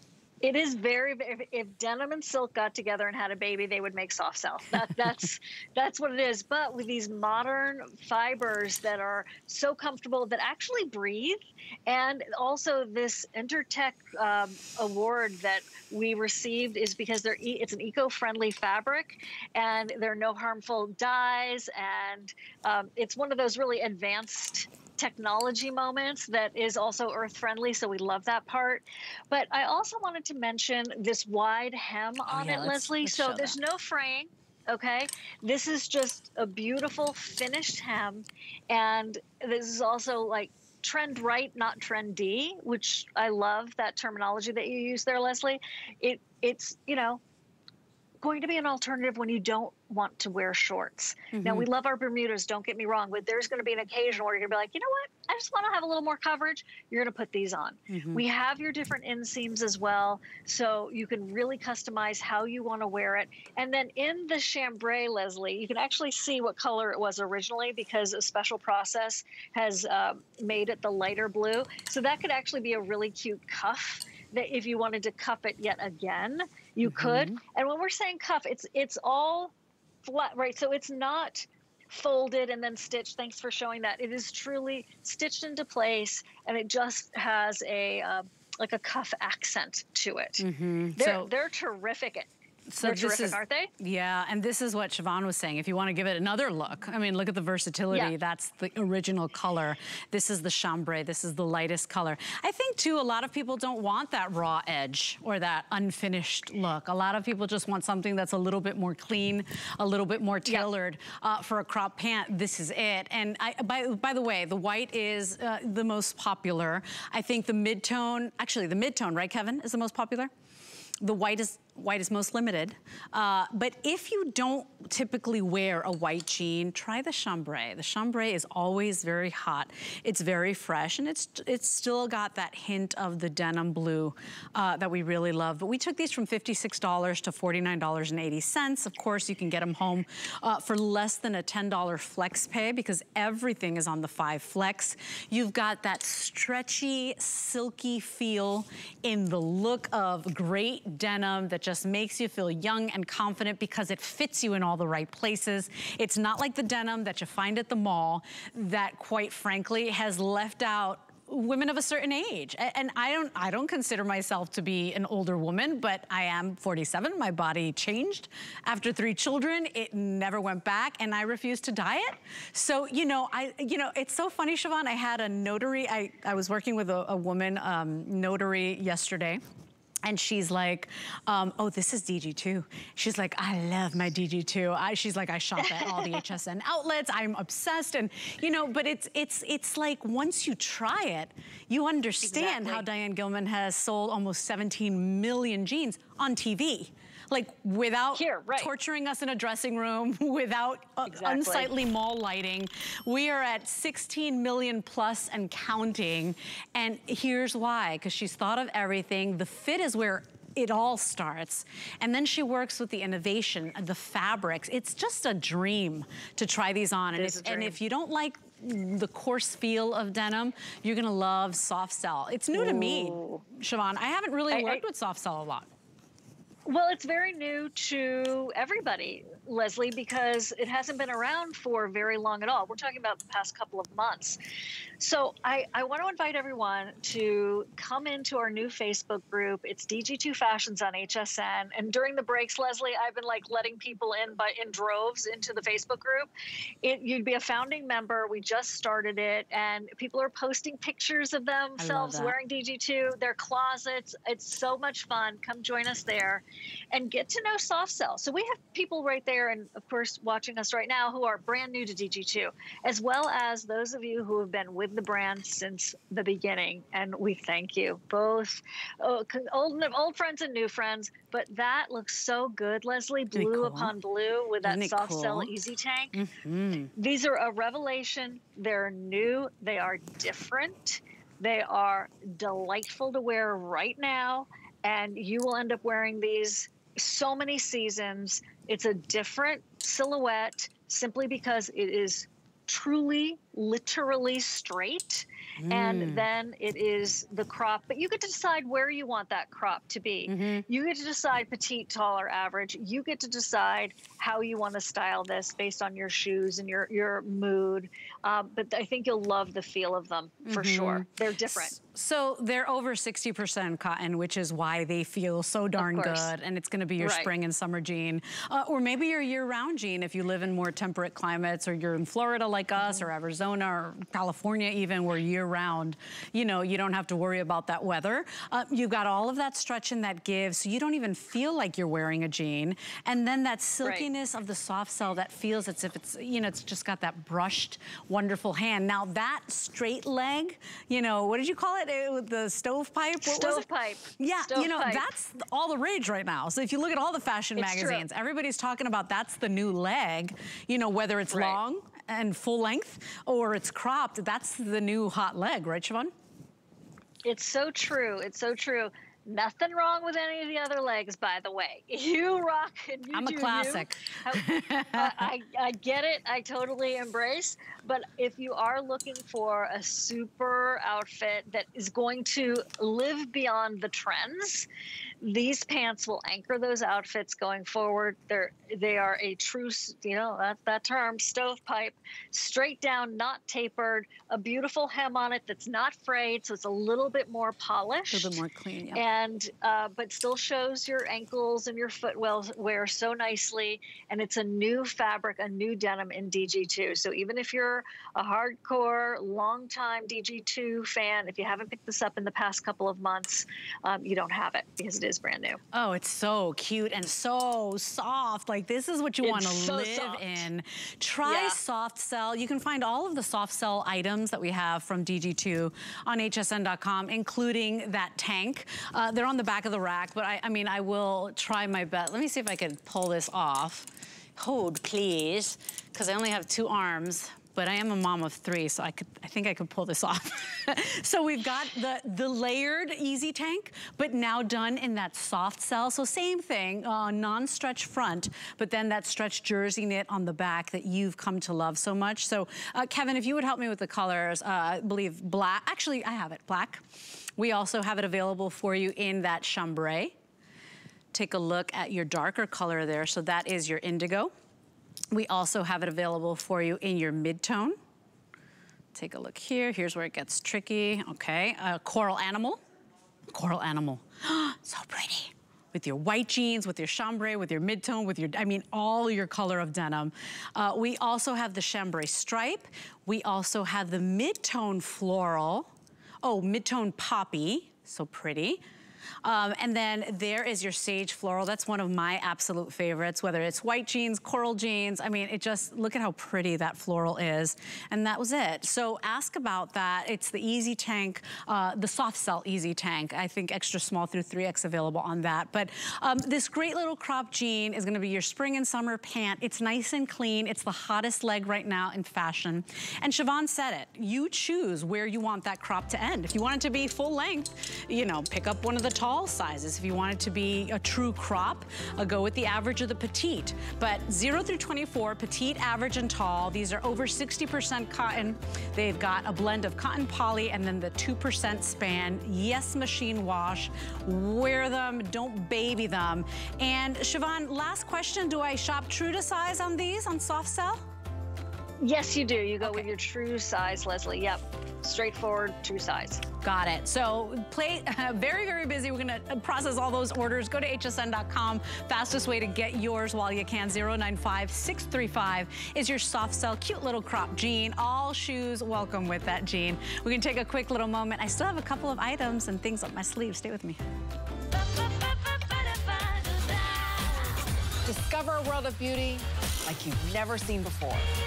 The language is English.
it is very, if, if, denim and silk got together and had a baby, they would make soft cell. That, that's that's what it is. But with these modern fibers that are so comfortable that actually breathe, and also this Intertech um, award that we received is because they're e it's an eco-friendly fabric, and there are no harmful dyes, and um, it's one of those really advanced technology moments that is also earth friendly. So we love that part. But I also wanted to mention this wide hem oh, on yeah, it, let's, Lesley. Let's so there's that. no fraying. Okay, this is just a beautiful finished hem, and this is also like trend right, not trendy, which I love that terminology that you use there, Lesley. It it's you know going to be an alternative when you don't want to wear shorts. Mm-hmm. Now, we love our Bermudas, don't get me wrong, but there's going to be an occasion where you're going to be like, you know what? I just want to have a little more coverage. You're going to put these on. Mm-hmm. We have your different inseams as well, so you can really customize how you want to wear it. And then in the chambray, Lesley, you can actually see what color it was originally because a special process has uh, made it the lighter blue. So that could actually be a really cute cuff that if you wanted to cuff it yet again, you mm-hmm. could. And when we're saying cuff, it's it's all flat, right? So it's not folded and then stitched. Thanks for showing that. It is truly stitched into place, and it just has a uh, like a cuff accent to it. Mm-hmm. They're so, they're terrific so They're terrific, is, aren't they? Yeah, and this is what Shivan was saying. If you want to give it another look, I mean, look at the versatility. Yeah. That's the original color. This is the chambray. This is the lightest color. I think, too, a lot of people don't want that raw edge or that unfinished look. A lot of people just want something that's a little bit more clean, a little bit more tailored yeah. uh, for a crop pant. This is it. And I, by, by the way, the white is uh, the most popular. I think the mid-tone, actually the mid-tone, right, Kevin, is the most popular? The white is white is most limited. Uh, but if you don't typically wear a white jean, try the chambray. The chambray is always very hot. It's very fresh, and it's it's still got that hint of the denim blue uh, that we really love. But we took these from $56 to $49.80. Of course, you can get them home uh, for less than a $10 flex pay because everything is on the 5 flex. You've got that stretchy, silky feel in the look of great denim that just makes you feel young and confident because it fits you in all the right places. It's not like the denim that you find at the mall that quite frankly has left out women of a certain age. And I don't I don't consider myself to be an older woman, but I am 47. My body changed after three children. It never went back and I refused to diet. So, you know, I you know, it's so funny, Shivan. I had a notary. I, I was working with a, a woman um, notary yesterday and she's like, um, oh, this is DG2. She's like, I love my DG2. I, she's like, I shop at all the HSN outlets. I'm obsessed. And, you know, but it's, it's, it's like once you try it, you understand exactly. how Diane Gilman has sold almost 17 million jeans on TV like without Here, right. torturing us in a dressing room, without uh, exactly. unsightly mall lighting. We are at 16 million plus and counting. And here's why, because she's thought of everything. The fit is where it all starts. And then she works with the innovation, the fabrics. It's just a dream to try these on. And if, and if, you don't like the coarse feel of denim, you're gonna love soft cell. It's new Ooh. to me, Shivan. I haven't really I, worked I, with soft cell a lot. Well, it's very new to everybody. Lesley, because it hasn't been around for very long at all. We're talking about the past couple of months. So I, I want to invite everyone to come into our new Facebook group. It's DG2 Fashions on HSN. And during the breaks, Lesley, I've been like letting people in by in droves into the Facebook group. It, you'd be a founding member. We just started it, and people are posting pictures of themselves wearing DG2, their closets. It's so much fun. Come join us there. And get to know soft cell. So we have people right there and of course watching us right now who are brand new to DG2, as well as those of you who have been with the brand since the beginning. And we thank you both, oh, old, old friends and new friends. But that looks so good, Lesley, blue cool? upon blue with that soft cool? cell easy tank. Mm-hmm. These are a revelation. They're new, they are different. They are delightful to wear right now, and you will end up wearing these so many seasons. It's a different silhouette simply because it is truly, literally straight. Mm. And then it is the crop, but you get to decide where you want that crop to be. Mm-hmm. You get to decide petite, tall, or average. You get to decide how you want to style this based on your shoes and your your mood. Um, but I think you'll love the feel of them for mm-hmm. sure. They're different. So they're over 60% cotton, which is why they feel so darn good. And it's gonna be your right. spring and summer jean. Uh, or maybe your year-round jean if you live in more temperate climates or you're in Florida like us mm-hmm. or Arizona or California even where year-round, you know, you don't have to worry about that weather. Uh, you've got all of that stretch and that give, so you don't even feel like you're wearing a jean. And then that silkiness right. of the soft cell that feels as if it's, you know, it's just got that brushed, wonderful hand. Now that straight leg, you know, what did you call it? With the stovepipe? stovepipe. Yeah, stove you know, that's all the rage right now. So if you look at all the fashion it's magazines, true. everybody's talking about that's the new leg, you know, whether it's right. long and full length or it's cropped, that's the new hot leg, right, Shivan? It's so true. It's so true. Nothing wrong with any of the other legs, by the way. You rock and you I'm a classic. I, I, I, get it. I totally embrace. But if you are looking for a super outfit that is going to live beyond the trends, these pants will anchor those outfits going forward. They're they are a true, you know, that that term stovepipe, straight down, not tapered, a beautiful hem on it that's not frayed, so it's a little bit more polished, a little bit more clean, yeah. and uh, but still shows your ankles and your footwear wear so nicely. And it's a new fabric, a new denim in DG2. So even if you're a hardcore, long-time DG2 fan, if you haven't picked this up in the past couple of months, um, you don't have it because it is brand new. Oh, it's so cute and so soft. Like this is what you want to so live soft. in. Try yeah. soft cell. You can find all of the soft cell items that we have from DG2 on hsn.com, including that tank. Uh, they're on the back of the rack, but I, I mean, I will try my best. Let me see if I can pull this off. Hold, please, because I only have two arms but I am a mom of three, so I could, I think I could pull this off. so we've got the, the layered Easy Tank, but now done in that soft cell. So same thing, uh, non-stretch front, but then that stretch jersey knit on the back that you've come to love so much. So uh, Kevin, if you would help me with the colors, uh, I believe black, actually I have it, black. We also have it available for you in that chambray. Take a look at your darker color there. So that is your indigo. We also have it available for you in your mid-tone. Take a look here. Here's where it gets tricky. Okay, uh, coral animal. Coral animal. so pretty. With your white jeans, with your chambray, with your mid-tone, with your, I mean, all your color of denim. Uh, we also have the chambray stripe. We also have the mid-tone floral. Oh, mid-tone poppy. So pretty. Um, and then there is your sage floral. That's one of my absolute favorites, whether it's white jeans, coral jeans. I mean, it just, look at how pretty that floral is. And that was it. So ask about that. It's the Easy Tank, uh, the Soft Cell Easy Tank. I think extra small through 3X available on that. But um, this great little crop jean is gonna be your spring and summer pant. It's nice and clean. It's the hottest leg right now in fashion. And Shivan said it, you choose where you want that crop to end. If you want it to be full length, you know, pick up one of the tall sizes. If you want it to be a true crop, uh, go with the average of the petite. But 0 through 24, petite, average, and tall. These are over 60% cotton. They've got a blend of cotton poly and then the 2% span. Yes, machine wash. Wear them, don't baby them. And Shivan, last question, do I shop true to size on these, on soft cell? Yes, you do. You go okay. with your true size, Lesley. Yep. Straightforward, true size. Got it. So play uh, very, very busy. We're going to process all those orders. Go to hsn.com. Fastest way to get yours while you can. 095635 is your soft cell, cute little crop jean. All shoes welcome with that jean. We can take a quick little moment. I still have a couple of items and things up my sleeve. Stay with me. Discover a world of beauty like you've never seen before.